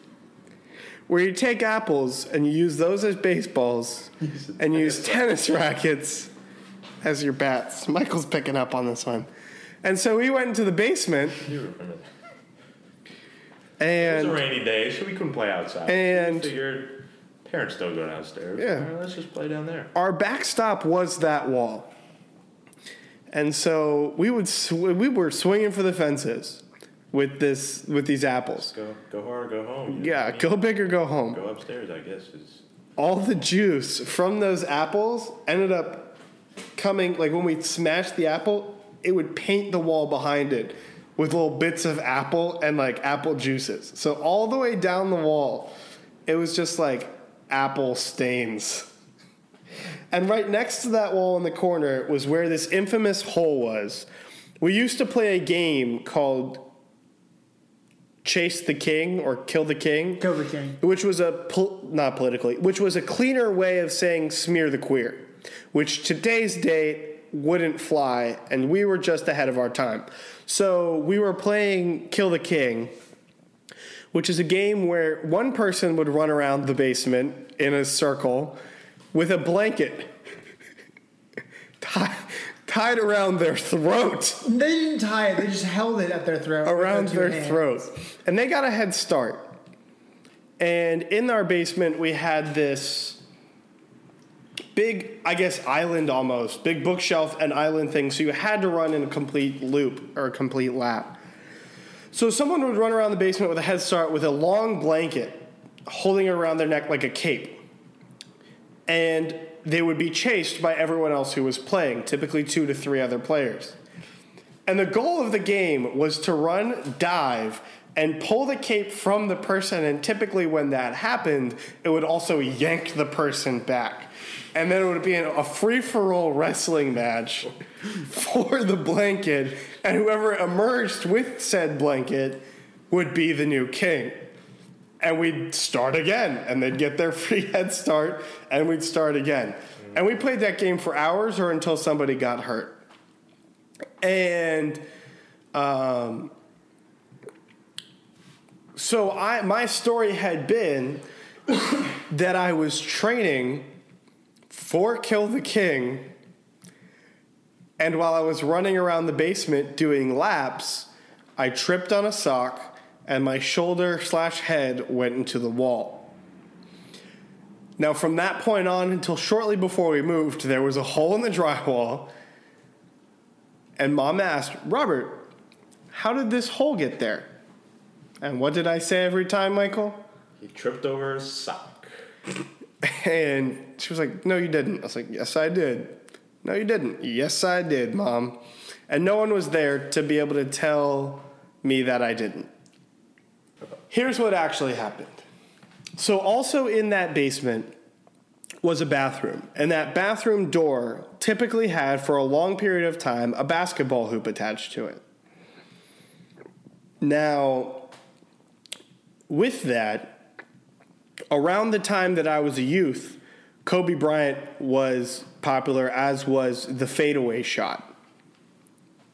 where you take apples and you use those as baseballs and use tennis rackets as your bats. Michael's picking up on this one. And so we went into the basement You remember that. It was a and rainy day, so we couldn't play outside. And- we figured parents don't go downstairs. Yeah. Right, let's just play down there. our backstop was that wall. And so we would sw- we were swinging for the fences with this with these apples. Go, go hard, or go home. you Yeah, I mean? go big or go home. Go upstairs, I guess. Is all the juice from those apples ended up coming like when we smashed the apple it would paint the wall behind it with little bits of apple and like apple juices. So all the way down the wall it was just like apple stains. And right next to that wall in the corner was where this infamous hole was. We used to play a game called chase the king or kill the king Kill the king. which was a pol- not politically, which was a cleaner way of saying smear the queer, which today's date wouldn't fly, and we were just ahead of our time. So we were playing Kill the King, which is a game where one person would run around the basement in a circle with a blanket tie, tied around their throat They didn't tie it. They just held it at their throat. around their hands. throat. And they got a head start. And in our basement, we had this big, I guess, island almost, big bookshelf and island thing. So you had to run in a complete loop or a complete lap. So someone would run around the basement with a head start with a long blanket holding it around their neck like a cape. And they would be chased by everyone else who was playing, typically two to three other players. And the goal of the game was to run, dive, and pull the cape from the person. And typically, when that happened, it would also yank the person back. And then it would be a free for all wrestling match for the blanket. And whoever emerged with said blanket would be the new king. And we'd start again, and they'd get their free head start, and we'd start again. And we played that game for hours or until somebody got hurt. And um, so I my story had been that I was training for Kill the King, and while I was running around the basement doing laps, I tripped on a sock and my shoulder slash head went into the wall. Now, from that point on until shortly before we moved, there was a hole in the drywall and mom asked, Robert, how did this hole get there? And what did I say every time, Michael? he tripped over a sock. And she was like, No, you didn't. I was like, Yes, I did. No, you didn't. Yes, I did, mom. And no one was there to be able to tell me that I didn't. Here's what actually happened. So, also in that basement was a bathroom. And that bathroom door typically had, for a long period of time, a basketball hoop attached to it. Now, with that, around the time that I was a youth, Kobe Bryant was popular, as was the fadeaway shot.